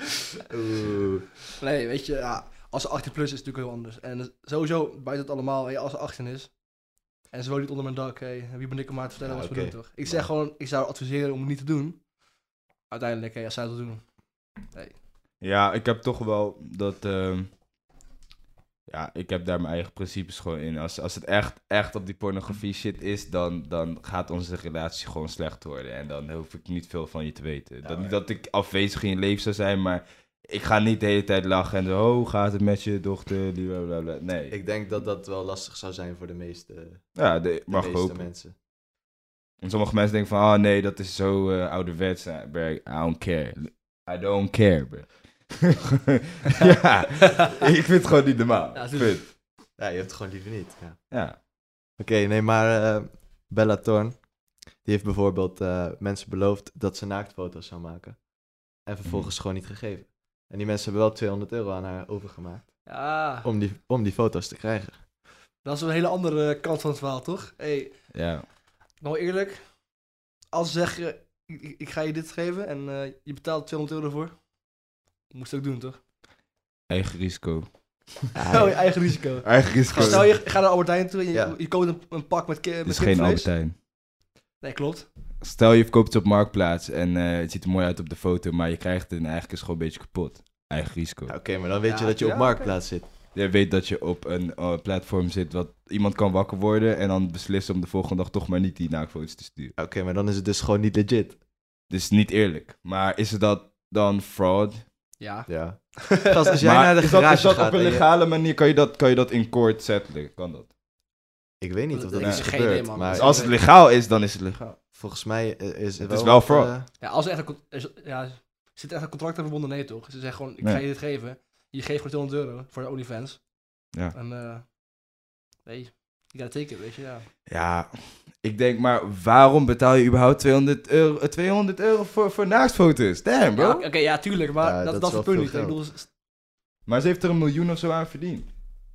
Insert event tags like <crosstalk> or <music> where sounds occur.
Oeh. Nee, weet je, ja, als ze 18 plus is, is het natuurlijk heel anders. En sowieso, buiten het allemaal, hey, als ze 18 is, En ze woont niet onder mijn dak. Hey, wie ben ik om haar te vertellen Ja, wat we oké. doen, toch? Ik zeg Maar- gewoon, ik zou haar adviseren om het niet te doen. Uiteindelijk, hey, als zij dat doen. Ja, ik heb toch wel dat. ehm, ja, ik heb daar mijn eigen principes gewoon in. Als, als het echt, echt op die pornografie shit is, dan, dan gaat onze relatie gewoon slecht worden. En dan hoef ik niet veel van je te weten. Dat, maar- niet dat ik afwezig in je leven zou zijn, maar ik ga niet de hele tijd lachen en zo. Oh, hoe gaat het met je dochter? Die bla, bla, bla. Nee. Ik denk dat dat wel lastig zou zijn voor de meeste, de ja, de, mag meeste hopen. mensen. En sommige mensen denken van, ah nee, dat is zo eh, ouderwets. Nou, bro, I don't care. I don't care, bro. <laughs> <laughs> ja, ik vind het gewoon niet normaal. Ja, tuurlijk. Punt. Ja, je hebt het gewoon liever niet. Ja. Ja. Oké, nee, maar eh, Bella Thorne, die heeft bijvoorbeeld eh, mensen beloofd dat ze naaktfoto's zou maken. En vervolgens Mhm. gewoon niet gegeven. En die mensen hebben wel 200 euro aan haar overgemaakt Ja, om die, om die foto's te krijgen. dat is een hele andere kant van het verhaal, toch? Hey, ja. Nou eerlijk, als ze zeggen, ik, ik- ik ga je dit geven en eh, je betaalt 200 euro voor. Moest je ook doen, toch? Eigen risico. <laughs> Ah, Ah, Oh, je eigen risico. Eigen risico. Stel, je gaat naar Albert Heijn toe en je, Ja. je koopt een, een pak met, ki- Het met is geen kipvlees. Albert Heijn. Nee, klopt. Stel je verkoopt het op Marktplaats en eh, het ziet er mooi uit op de foto, maar je krijgt het en eigenlijk is het gewoon een beetje kapot. Eigen risico. Ja, Oké, maar dan weet Ja, je dat je op ja, marktplaats zit. Je weet dat je op een eh, platform zit wat iemand kan wakker worden en dan beslissen om de volgende dag toch maar niet die naaktfoto's te sturen. Oké, maar dan is het dus gewoon niet legit. Dus niet eerlijk. Maar is het dat dan fraud? Ja. Ja. <laughs> Gast, als jij Maar naar de is dat, garage is dat gaat op een en je- legale manier, kan je dat, kan je dat in court settelen? Kan dat? Ik weet niet of dat Ik is is geen gebeurd, idee, man. maar Dus als het legaal is, dan is het legaal. volgens mij eh, is Het is wel fraud. eh, ja als er echt een, con- is- ja, zit er echt een contract aan verbonden? Nee, toch? Ze zeggen gewoon, ik ga Nee. je dit geven. Je geeft gewoon 200 euro voor de OnlyFans. Ja. En, eh nee, je gaat tekenen, weet je, ja. Ja, ik denk maar, waarom betaal je überhaupt 200 euro, eh, 200 euro voor, voor naaktfoto's? Damn, bro. Ja, Oké, ja, tuurlijk, maar Ja, dat, dat is dat is wel het punt veel niet. Ik geld. bedoel, s- Maar ze heeft er een miljoen of zo aan verdiend.